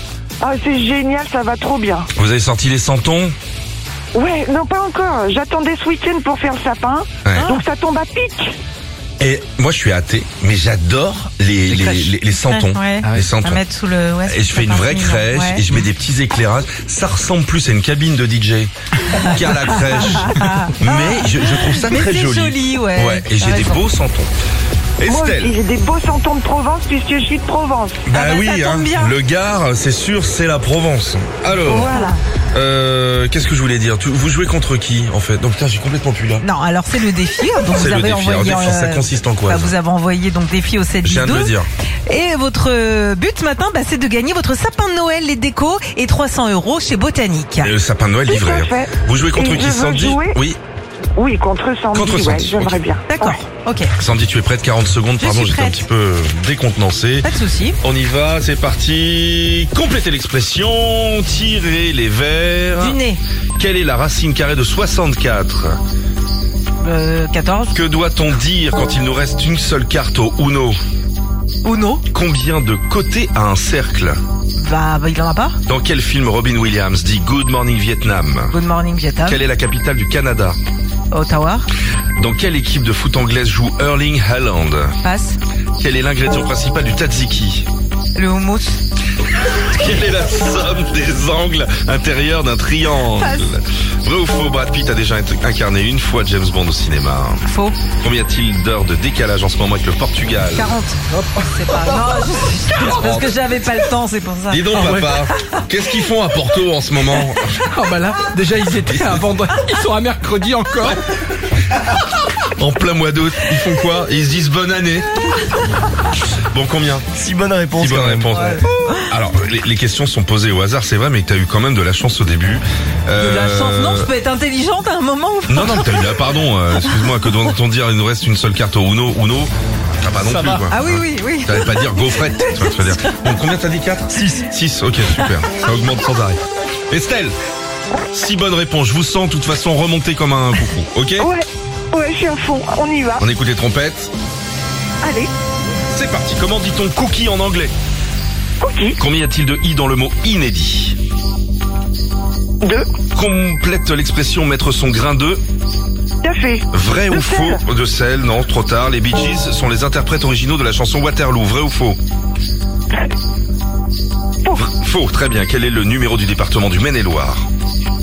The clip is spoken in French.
Ah c'est génial, ça va trop bien. Vous avez sorti les santons Ouais, non pas encore, j'attendais ce week-end pour faire le sapin, Ouais. Oh. donc ça tombe à pic. Et moi je suis athée, mais j'adore les, les, les, les santons. Ah, Ouais. Les santons. À mettre sous le. ouais, Et je sous fais le une vraie parpaing, ouais. crèche et je mets des petits éclairages. Ça ressemble plus à une cabine de DJ qu'à la crèche. Mais je, je trouve ça Ah. Mais très c'est joli. joli, ouais. Ouais, et j'ai T'as des raison. beaux santons. Moi Estelle. aussi j'ai des beaux santons de Provence puisque je suis de Provence. Bah, Ah bah, oui, ça tombe hein. bien. le Gard, c'est sûr, c'est la Provence. Alors, euh, qu'est-ce que je voulais dire Tu- Vous jouez contre qui, en fait Donc, putain, j'ai complètement plus hein. là. Non, alors c'est le défi. hein, Donc C'est vous le avez défi. Alors, envoyé. défi, ça euh, consiste en quoi bah, ça Vous avez envoyé donc défi au 7 Je viens de le 12. dire. Et votre euh, but ce matin, bah, c'est de gagner votre sapin de Noël, les décos et 300 euros chez Botanique. Et Le sapin de Noël Tout livré. à hein. fait. Vous jouez contre Et je qui, veux Sandy jouer Oui, Oui, contre Sandy, Contre ouais, Sandy, j'aimerais ok. bien. D'accord. Ok. Sandy, tu es prête 40 secondes. Je Pardon, suis j'étais un prête. petit peu euh, décontenancé. Pas de souci. On y va, c'est parti. Complétez l'expression, tirez les verres. Du nez. Quelle est la racine carrée de 64 Euh, 14. Que doit-on dire quand il nous reste une seule carte au Uno Ou non Combien de côtés a un cercle Bah, bah, il en a pas. Dans quel film Robin Williams dit Good Morning Vietnam Good morning Vietnam. Quelle est la capitale du Canada Ottawa. Dans quelle équipe de foot anglaise joue Erling Haaland Passe. Quel est l'ingrédient principal du tzatziki Le houmous. Quelle est la somme des angles intérieurs d'un triangle Passe. Vrai ou faux, Brad Pitt a déjà int- incarné une fois James Bond au cinéma. Faux. Combien y a-t-il d'heures de décalage en ce moment avec le Portugal 40. C'est pas. Non, je- je- parce que j'avais pas le temps, c'est pour ça. Dis donc, papa, qu'est-ce qu'ils font à Porto en ce moment Ah bah là, déjà ils étaient à vendredi, ils sont à mercredi encore. En plein mois d'août, ils font quoi Ils se disent bonne année. Bon, combien Si bonne réponse. Si bonne quand même. réponse. Alors, les, les questions sont posées au hasard, c'est vrai, mais t'as eu quand même de la chance au début. De la Euh, chance. Non, je peux être intelligente à un moment ou pas Non, non, mais t'as eu la, pardon, euh, excuse-moi, que doit-on dire Il nous reste une seule carte au Uno. Uno Ah, bah non Ça plus, va. quoi. Hein, Ah oui, oui, oui. T'allais pas dire gaufrette, tu vois ce que je veux dire. Bon, combien t'as dit 4 6. 6, ok, super. Ça augmente sans arrêt. Estelle Si bonne réponse, je vous sens de toute façon remonter comme un coucou, ok Ouais, ouais, je suis à fond, on y va. On écoute les trompettes. Allez, C'est parti. Comment dit-on cookie en anglais cookie, Combien y a-t-il de i dans le mot inédit deux, Complète l'expression mettre son grain de café, vrai De ou sel. faux de sel. Non, trop tard. Les Bee Gees sont les interprètes originaux de la chanson Waterloo. Vrai ou faux pauvre, Faux. Très bien. Quel est le numéro du département du Maine-et-Loire